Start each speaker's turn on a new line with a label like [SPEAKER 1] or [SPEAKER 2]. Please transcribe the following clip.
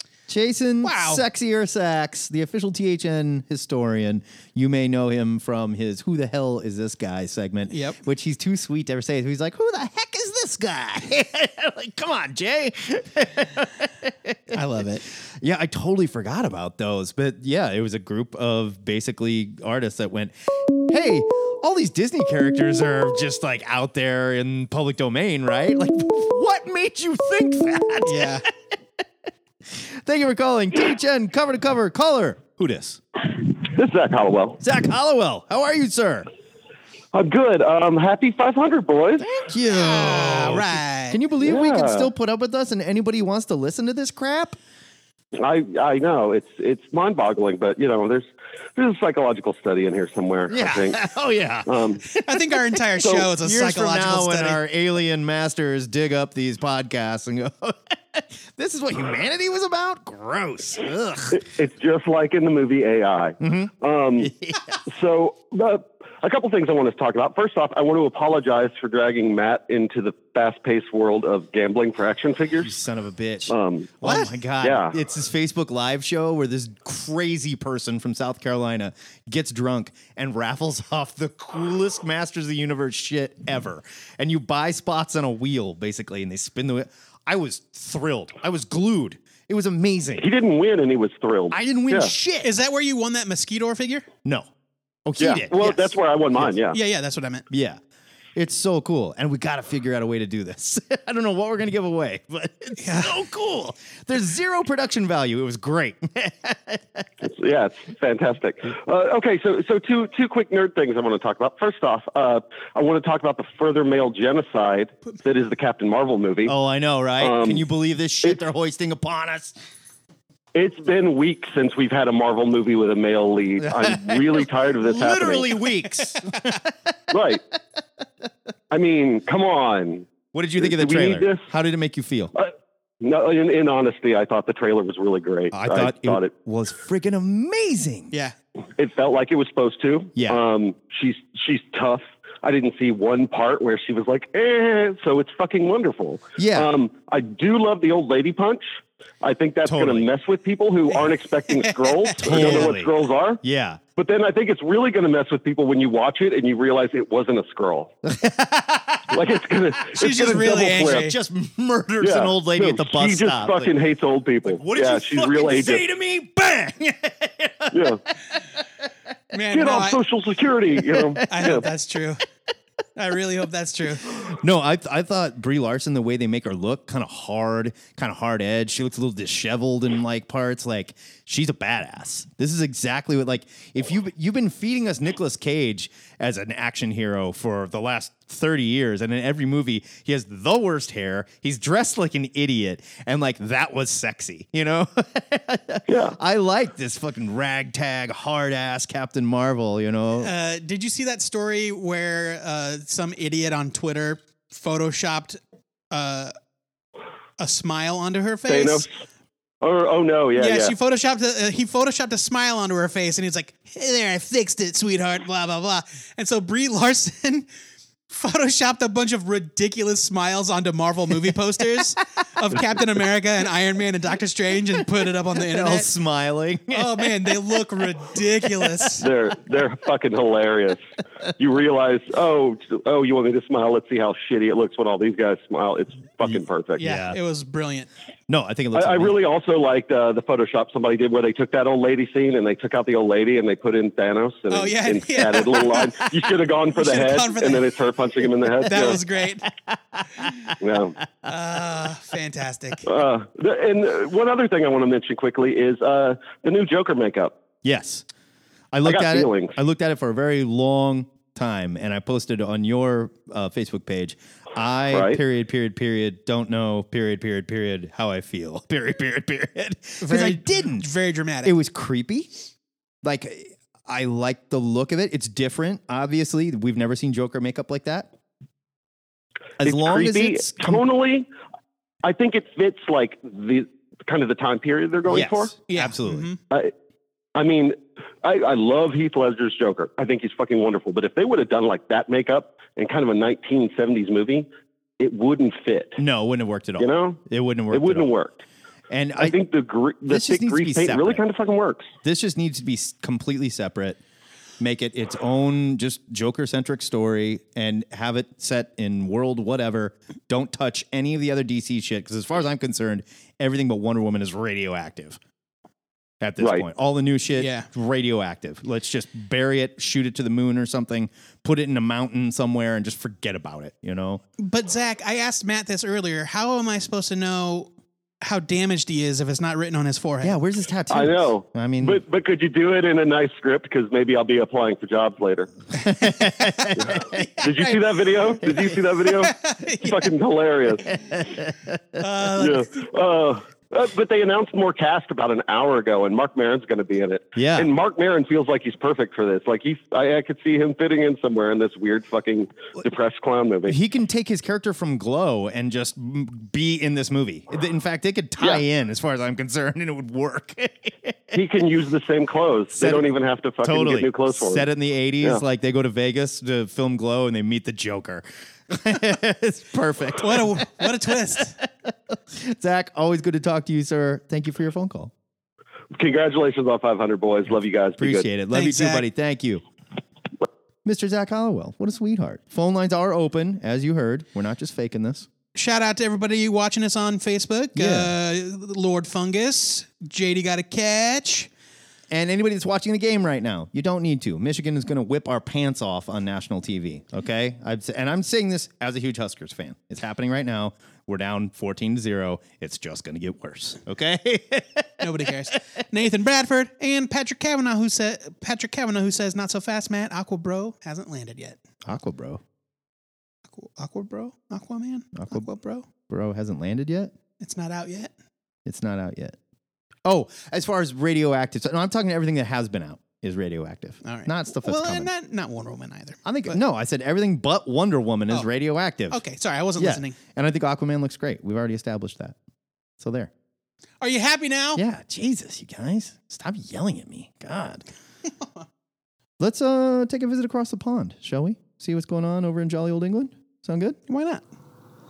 [SPEAKER 1] Jason
[SPEAKER 2] Wow.
[SPEAKER 1] Sexier Sacks, the official THN historian. You may know him from his Who the Hell Is This Guy segment,
[SPEAKER 2] Yep.
[SPEAKER 1] which he's too sweet to ever say. He's like, Who the heck is this guy? like, come on, Jay.
[SPEAKER 2] I love it.
[SPEAKER 1] Yeah, I totally forgot about those. But yeah, it was a group of basically artists that went, hey, all these Disney characters are just like out there in public domain, right? Like, what made you think that?
[SPEAKER 2] Yeah.
[SPEAKER 1] Thank you for calling THN cover to cover caller. Who dis?
[SPEAKER 3] This is Zach Hollowell.
[SPEAKER 1] Zach Hollowell. How are you, sir?
[SPEAKER 3] I'm good. Um, happy 500, boys.
[SPEAKER 2] Cute. All right.
[SPEAKER 1] Can you believe we can
[SPEAKER 3] Yeah.
[SPEAKER 1] still put up with us and anybody wants to listen to this crap?
[SPEAKER 3] I I know it's it's mind-boggling, but you know there's there's a psychological study in here somewhere. I think.
[SPEAKER 1] oh, yeah.
[SPEAKER 3] Um,
[SPEAKER 2] I think our entire
[SPEAKER 3] So,
[SPEAKER 2] show is a
[SPEAKER 1] Years from now,
[SPEAKER 2] psychological
[SPEAKER 1] when
[SPEAKER 2] study.
[SPEAKER 1] our alien masters dig up these podcasts and go, "This is what humanity was about." Gross. Ugh.
[SPEAKER 3] it's just like in the movie AI.
[SPEAKER 1] Mm-hmm.
[SPEAKER 3] Um, So the, a couple things I want to talk about. First off, I want to apologize for dragging Matt into the fast-paced world of gambling for action
[SPEAKER 1] You
[SPEAKER 3] figures.
[SPEAKER 1] son of a bitch.
[SPEAKER 3] Um,
[SPEAKER 1] Oh my god!
[SPEAKER 3] Yeah.
[SPEAKER 1] It's this Facebook Live show where this crazy person from South Carolina gets drunk and raffles off the coolest Masters of the Universe shit ever, and you buy spots on a wheel basically, and they spin the wheel. I was thrilled. I was glued. It was
[SPEAKER 3] he
[SPEAKER 1] amazing.
[SPEAKER 3] didn't win, and he was thrilled.
[SPEAKER 1] I didn't win
[SPEAKER 3] Yeah.
[SPEAKER 1] shit.
[SPEAKER 2] Is that where you won that mosquito figure?
[SPEAKER 1] no. Oh, he
[SPEAKER 3] yeah.
[SPEAKER 1] did.
[SPEAKER 3] Well,
[SPEAKER 1] yes.
[SPEAKER 3] that's where I won mine. Yeah.
[SPEAKER 2] Yeah, yeah, that's what I meant.
[SPEAKER 1] Yeah. It's so cool. And we got to figure out a way to do this. I don't know what we're going to give away, but it's so cool. There's zero production value. It was great.
[SPEAKER 3] It's- yeah, it's fantastic. Uh, okay, so so two two quick nerd things I want to talk about. First off, uh, I want to talk about the further male genocide that is the Captain Marvel movie.
[SPEAKER 1] oh, I know, right?
[SPEAKER 3] Um,
[SPEAKER 1] Can you believe this shit they're hoisting upon us?
[SPEAKER 3] It's been weeks since we've had a Marvel movie with a male lead. I'm really tired of this
[SPEAKER 1] Literally weeks.
[SPEAKER 3] happening. Right. I mean, come on.
[SPEAKER 1] what did you think of the
[SPEAKER 3] Do we need
[SPEAKER 1] trailer?
[SPEAKER 3] this?
[SPEAKER 1] How did it make you feel?
[SPEAKER 3] Uh, no, in, in honesty, I thought the trailer was really great.
[SPEAKER 1] I thought,
[SPEAKER 3] thought
[SPEAKER 1] it,
[SPEAKER 3] it,
[SPEAKER 1] was freaking amazing.
[SPEAKER 2] Yeah.
[SPEAKER 3] it felt like it was supposed to.
[SPEAKER 1] Yeah.
[SPEAKER 3] Um, she's she's tough. I didn't see one part where she was like, eh, so it's fucking wonderful.
[SPEAKER 1] Yeah.
[SPEAKER 3] Um, I do love the old lady punch. I think that's
[SPEAKER 1] Totally.
[SPEAKER 3] going to mess with people who aren't expecting scrolls. who don't know
[SPEAKER 1] Totally.
[SPEAKER 3] what scrolls are.
[SPEAKER 1] Yeah.
[SPEAKER 3] But then I think it's really going to mess with people when you watch it and you realize it wasn't a scroll. like it's going to.
[SPEAKER 2] She's just really angry.
[SPEAKER 1] She just murders
[SPEAKER 3] Yeah.
[SPEAKER 1] an old lady
[SPEAKER 3] No,
[SPEAKER 1] at the bus
[SPEAKER 3] she just
[SPEAKER 1] stop.
[SPEAKER 3] fucking
[SPEAKER 1] Like,
[SPEAKER 3] hates old people.
[SPEAKER 1] what did
[SPEAKER 3] yeah,
[SPEAKER 1] you
[SPEAKER 3] she's
[SPEAKER 1] fucking
[SPEAKER 3] real
[SPEAKER 1] say
[SPEAKER 3] ageist.
[SPEAKER 1] to me? Bang!
[SPEAKER 3] Yeah.
[SPEAKER 2] Man,
[SPEAKER 3] Get
[SPEAKER 2] no,
[SPEAKER 3] off
[SPEAKER 2] I,
[SPEAKER 3] Social Security. You know.
[SPEAKER 2] I hope that's true. I really hope that's true.
[SPEAKER 1] No, I, I thought Brie Larson, the way they make her look, kind of hard, kind of hard edge. She looks a little disheveled in like parts. Like she's a badass. This is exactly what like if you you've been feeding us Nicolas Cage as an action hero for the last thirty years, and in every movie he has the worst hair. He's dressed like an idiot, and like that was sexy, you know.
[SPEAKER 3] Yeah.
[SPEAKER 1] I like this fucking ragtag hard ass Captain Marvel, you know.
[SPEAKER 2] Uh, did you see that story where uh, some idiot on Twitter photoshopped uh, a smile onto her face.
[SPEAKER 3] Thanos. Or oh no, yeah,
[SPEAKER 2] yeah,
[SPEAKER 3] yeah.
[SPEAKER 2] she photoshopped. A, uh, he photoshopped a smile onto her face, and he's like, "Hey there, I fixed it, sweetheart." Blah blah blah. And so Brie Larson photoshopped a bunch of ridiculous smiles onto Marvel movie posters of Captain America and Iron Man and Doctor Strange, and put it up on the
[SPEAKER 1] And all
[SPEAKER 2] internet.
[SPEAKER 1] smiling.
[SPEAKER 2] Oh man, they look ridiculous.
[SPEAKER 3] they're they're fucking hilarious. You realize, oh, t- oh, you want me to smile? Let's see how shitty it looks when all these guys smile. It's fucking perfect.
[SPEAKER 2] Yeah,
[SPEAKER 1] Yeah.
[SPEAKER 2] it was brilliant.
[SPEAKER 1] No, I think it
[SPEAKER 3] I,
[SPEAKER 1] looks.
[SPEAKER 3] I
[SPEAKER 1] amazing.
[SPEAKER 3] really also liked uh, the Photoshop somebody did where they took that old lady scene and they took out the old lady and they put in Thanos and,
[SPEAKER 2] Oh, yeah,
[SPEAKER 3] and
[SPEAKER 2] yeah.
[SPEAKER 3] added a little line. You should have gone for the
[SPEAKER 2] should've
[SPEAKER 3] head,
[SPEAKER 2] gone for the
[SPEAKER 3] and then
[SPEAKER 2] head.
[SPEAKER 3] it's her punching him in the head.
[SPEAKER 2] That
[SPEAKER 3] yeah,
[SPEAKER 2] was great.
[SPEAKER 3] yeah.
[SPEAKER 2] Uh, fantastic.
[SPEAKER 3] Uh, the- and uh, one other thing I want to mention quickly is uh, the new Joker makeup.
[SPEAKER 1] Yes. I looked
[SPEAKER 3] got
[SPEAKER 1] at
[SPEAKER 3] feelings.
[SPEAKER 1] it. I looked at it for a very long time, and I posted on your uh, Facebook page. I
[SPEAKER 3] Right.
[SPEAKER 1] period period period don't know period period period how I feel period period period because I
[SPEAKER 2] Very-
[SPEAKER 1] didn't.
[SPEAKER 2] Very dramatic.
[SPEAKER 1] It was creepy. Like I like the look of it. It's different. Obviously, we've never seen Joker makeup like that. As
[SPEAKER 3] it's
[SPEAKER 1] long
[SPEAKER 3] creepy.
[SPEAKER 1] as it's com-
[SPEAKER 3] tonally, I think it fits like the kind of the time period they're going
[SPEAKER 1] yes, Mm-hmm.
[SPEAKER 3] for.
[SPEAKER 2] Yeah.
[SPEAKER 1] absolutely.
[SPEAKER 2] Mhm.
[SPEAKER 3] I, I mean, I, I love Heath Ledger's Joker. I think he's fucking wonderful. But if they would have done like that makeup in kind of a 1970s movie, it wouldn't fit.
[SPEAKER 1] No, it wouldn't have worked at all.
[SPEAKER 3] You know,
[SPEAKER 1] it wouldn't have worked.
[SPEAKER 3] it wouldn't
[SPEAKER 1] at
[SPEAKER 3] have
[SPEAKER 1] all.
[SPEAKER 3] worked.
[SPEAKER 1] And
[SPEAKER 3] I, think the gre- the
[SPEAKER 1] this just
[SPEAKER 3] thick
[SPEAKER 1] needs to
[SPEAKER 3] grease
[SPEAKER 1] be
[SPEAKER 3] paint really
[SPEAKER 1] separate.
[SPEAKER 3] kind of fucking works.
[SPEAKER 1] this just needs to be s- completely separate make it its own just joker centric story and have it set in world whatever don't touch any of the other dc shit because as far as i'm concerned everything but wonder woman is radioactive at this
[SPEAKER 3] Right.
[SPEAKER 1] point all the new shit
[SPEAKER 2] Yeah.
[SPEAKER 1] radioactive let's just bury it shoot it to the moon or something put it in a mountain somewhere and just forget about it you know
[SPEAKER 2] But Zach, I asked Matt this earlier. How am I supposed to know how damaged he is if it's not written on his forehead?
[SPEAKER 1] yeah where's his tattoo
[SPEAKER 3] I know.
[SPEAKER 1] i mean
[SPEAKER 3] but but could you do it in a nice script? Because maybe I'll be applying for jobs later. Did you see that video? Did you see that video? It's fucking hilarious. yeah. Uh, uh, but they announced more cast about an hour ago, and Mark Maron's going to be in it.
[SPEAKER 1] Yeah.
[SPEAKER 3] and Mark Maron feels like he's perfect for this. Like he's, I, I could see him fitting in somewhere in this weird fucking depressed clown movie.
[SPEAKER 1] he can take his character from Glow and just m- be in this movie. In fact, they could tie in, as far as I'm concerned, and it would work.
[SPEAKER 3] he can use the same clothes.
[SPEAKER 1] Set
[SPEAKER 3] they don't
[SPEAKER 1] it-
[SPEAKER 3] even have to fucking get new clothes for
[SPEAKER 1] Set
[SPEAKER 3] him.
[SPEAKER 1] in the 80s,
[SPEAKER 3] Yeah.
[SPEAKER 1] like they go to Vegas to film Glow and they meet the Joker. it's perfect.
[SPEAKER 2] What a what a twist.
[SPEAKER 1] Zach, always good to talk to you, sir. Thank you for your phone call.
[SPEAKER 3] Congratulations on 500 boys. Love you guys. Be good.
[SPEAKER 1] Appreciate it. Love
[SPEAKER 2] Thanks,
[SPEAKER 1] you too,
[SPEAKER 2] Zach.
[SPEAKER 1] buddy. Thank you. Mr. Zach Hollowell, what a sweetheart. Phone lines are open, as you heard. We're not just faking this.
[SPEAKER 2] Shout out to everybody watching us on Facebook.
[SPEAKER 1] Yeah.
[SPEAKER 2] Uh, Lord Fungus, JD got a catch.
[SPEAKER 1] And anybody that's watching the game right now, you don't need to. Michigan is going to whip our pants off on national TV. Okay, I've, and I'm saying this as a huge Huskers fan. It's happening right now. We're down 14 to zero. It's just going to get worse. Okay.
[SPEAKER 2] Nobody cares. Nathan Bradford and Patrick Kavanaugh, who said Patrick Kavanaugh, who says not so fast, Matt Aqua Bro hasn't landed yet.
[SPEAKER 1] Aqua bro,
[SPEAKER 2] Aqua, Aqua Bro, Aquaman,
[SPEAKER 1] Aqua-
[SPEAKER 2] Aqua, Bro.
[SPEAKER 1] bro hasn't landed yet.
[SPEAKER 2] It's not out yet.
[SPEAKER 1] It's not out yet. Oh, as far as radioactive, so, no, I'm talking everything that has been out is radioactive.
[SPEAKER 2] All right.
[SPEAKER 1] Not stuff that's
[SPEAKER 2] well,
[SPEAKER 1] coming.
[SPEAKER 2] and not not Wonder Woman either.
[SPEAKER 1] I think no, I said everything but Wonder Woman is
[SPEAKER 2] Oh.
[SPEAKER 1] radioactive.
[SPEAKER 2] Okay, sorry, I wasn't
[SPEAKER 1] Yeah.
[SPEAKER 2] listening.
[SPEAKER 1] And I think Aquaman looks great. We've already established that. So there.
[SPEAKER 2] Are you happy now?
[SPEAKER 1] Yeah, Jesus, you guys, stop yelling at me. God. Let's uh take a visit across the pond, shall we? See what's going on over in jolly old England. Sound good?
[SPEAKER 2] Why not?